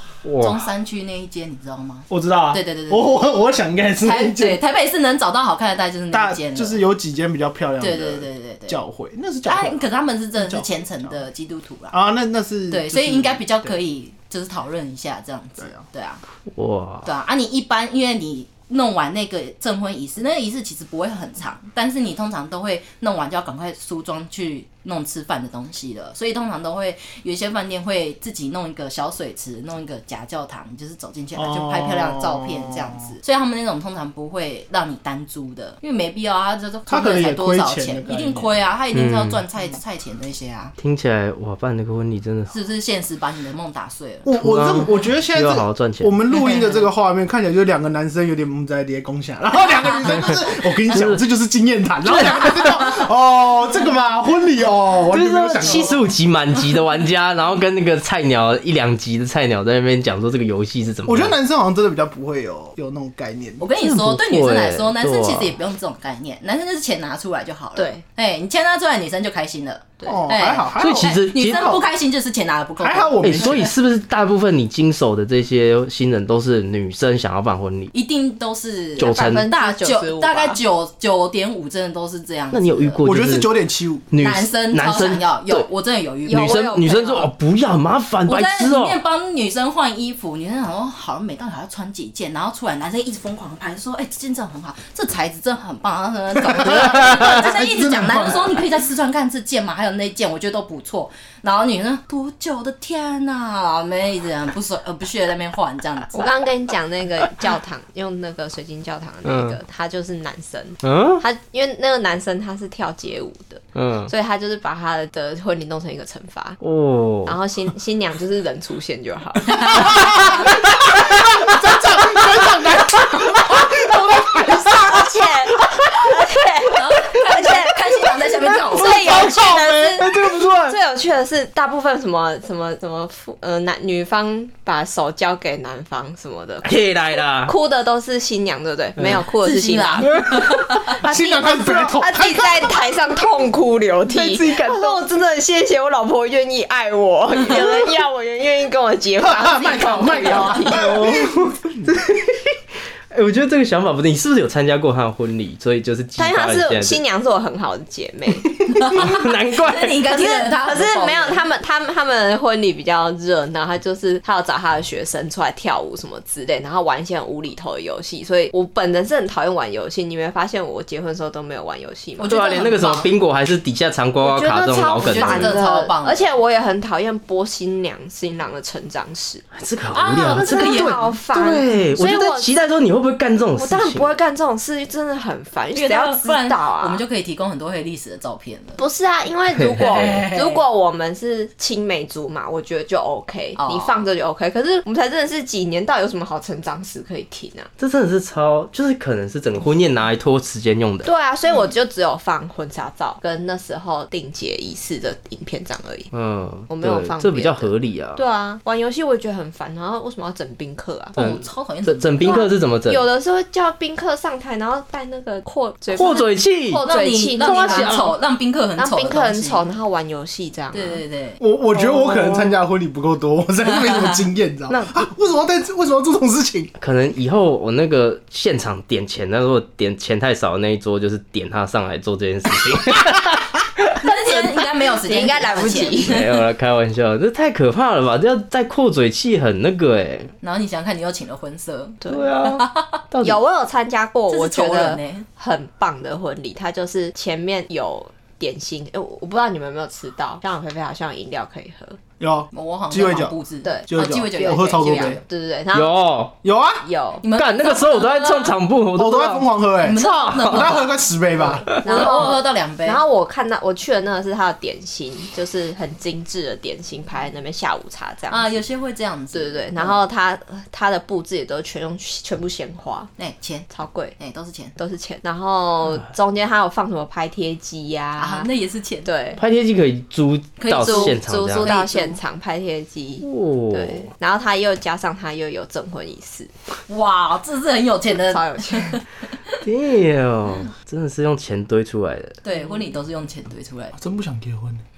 中哇，山区那一间你知道吗？我知道啊，对对对对对我我我想应该是那台一对间台北是能找到好看的，大概就是那大，一间了啊就是有几间比较漂亮的对对对对对。教会，那是教啊，会可他们是真的是虔诚的基督徒啦，啊，那那是对，就是所以应该比较可以就是讨论一下这样子对啊，对啊，哇，对啊，啊，你一般因为你弄完那个证婚仪式，那个仪式其实不会很长，但是你通常都会弄完就要赶快梳妆去弄吃饭的东西了，所以通常都会有一些饭店会自己弄一个小水池，弄一个假教堂，你就是走进去啊哦就拍漂亮的照片这样子，所以他们那种通常不会让你单租的，因为没必要啊，就是他可能也才多少亏钱的概一念嗯定亏啊，他一定是要赚菜、菜钱那些啊，听起来我办那个婚礼真的是不是现实把你的梦打碎了？我我这对么啊我觉得现在需要这好好赚钱我。们录音的这个画面看 起来就两个男生有点蒙在跌攻下，啊然 后两个女生就是我跟你讲，这就是经验谈，然后两个女生就 哦这个嘛婚礼哦，完全就是没有说想七十过。五级满级的玩家，然后跟那个菜鸟一两级的菜鸟在那边讲说这个游戏是怎么我样。觉得男生好像真的比较不会有有那种概念，我跟你说，真的对不女生会来说，男生对啊其实也不用这种概念，男生就是钱拿出来就好了。对，哎，你钱拿出来，女生就开心了。对哦哎还好，还好所以其实哎女生还好不开心就是钱拿的不够多。还好我哎、没所以是不是大部分你经手的这些新人都是女生想要办婚礼？一定都是九成大95%九大概九九点五，真的都是这样子的。那你有遇过？我觉得就是九点七五，女男生男超生想要有对，我真的有遇过女。我有生朋友女生说哦不要很麻烦我白在痴里哦、面帮女生换衣服，女生想说好美，到底还要穿几件？然后出来男生一直疯狂地拍，说哎、这件真的很好，这材质真的很棒。然啊后怎么怎 么，男生一直讲，男生说你可以再试穿看这件嘛，还有那件我觉得都不错。然后女生多久的天呐、妹子很不爽呃不屑在那边换这样子 我。刚刚跟你讲那个教堂，用那个水晶教堂的那个，他就是男生，嗯他因为那个男生他是跳街舞的，嗯所以他就是把他的婚礼弄成一个惩罚，然哦，后新新娘就是人出现就好。而且而且开心郎在下面跳舞，最有趣的是，这个不错哎，最有趣的是，大部分什么什么什么父呃男女方把手交给男方什么的，可以来啦。哭的都是新娘，对不对？没有哭的是自新信啊郎啦，，他自新己娘开始 battle 他自己在台上痛哭流涕，自己感动他说我真的很谢谢我老婆愿意爱我，有人要我，有人愿意跟我结婚。麦克麦 克，哎、我觉得这个想法不对，你是不是有参加过他的婚礼？所以就是激但发是她了你现在是的新娘，是我很好的姐妹， 难那怪你应该可听是得他可很是抱没有怨他们，他们他们婚礼比较热闹，他就是他要找他的学生出来跳舞什么之类，然后玩一些很无厘头的游戏。所以我本人是很讨厌玩游戏，你没发现我结婚的时候都没有玩游戏吗我？觉 对得啊，连那个什么宾果还是底下藏瓜我瓜觉卡这得种超老梗我子，觉得烦这个超棒的而且我也很讨厌播新娘新郎的成长史，这个好无聊，啊这这个也对好烦对，我所以就在我期待说你会不会干这种事我情。当然不会干这种事，真的很烦，因为谁要知不然道啊？我们就可以提供很多黑历史的照片了。不是啊，因为如果嘿嘿嘿如果我们是青梅竹马，我觉得就 OK，、哦你放着就 OK。可是我们才真的是几年，到底有什么好成长史可以听啊？这真的是超，就是可能是整个婚宴拿来拖时间用的。对啊，所以我就只有放婚纱照跟那时候定结仪式的影片这样而已。嗯，我没有对放这比较别的合理啊。对啊，玩游戏我也觉得很烦，然后为什么要整宾客啊？哦，我超讨厌这整整宾客是怎么整？有的时候叫宾客上台，然后带那个扩嘴巴破嘴气，扩让嘴你气，让你然后很丑，让宾客很让丑，宾客很丑，。然后玩游戏这样啊。对对对，我我觉得我可能参加的婚礼不够多，我实在是没什么经验，你知道吗？啊，为什么要带？为什么要做这种事情？可能以后我那个现场点钱，那如果点钱太少的那一桌，就是点他上来做这件事情。但是现在应该没有时间，你应该来不及。没有啦，开玩笑，这太可怕了吧？这要再扩嘴气很那个哎、然后你想想看，你又请了婚色，对啊，到底 有，我有参加过，这我是觉仇得人呢。很棒的婚礼，它就是前面有点心，哎、我我不知道你们有没有吃到，像我菲菲好像有饮料可以喝，有啊我好鸡尾像在酒忙布置，对鸡尾哦酒鸡尾酒我有喝超多有杯，对对对，然后有有啊，有，你们干那个时候我都在唱场部，我我都在不疯知道狂喝哎、你们欸，操， 我大概喝快十杯吧。然然后后喝到两杯，然后我看到我去的那个是它的点心，就是很精致的点心，排在那边下午茶这样。啊，有些会这样子，对对对，然后它它的布置也都全用全部鲜花，哎钱，超贵，哎都是钱都是钱。然后嗯中间还有放什么拍贴机啊呀，，那也是钱，对，拍贴机可以租可以到租现场租这租样。到现场拍贴机，对哦，，然后它又加上它又有证婚仪式，哇，这是很有钱的，超有钱。 damn，真的是用钱堆出来的。对，婚礼都是用钱堆出来的。真不想结婚、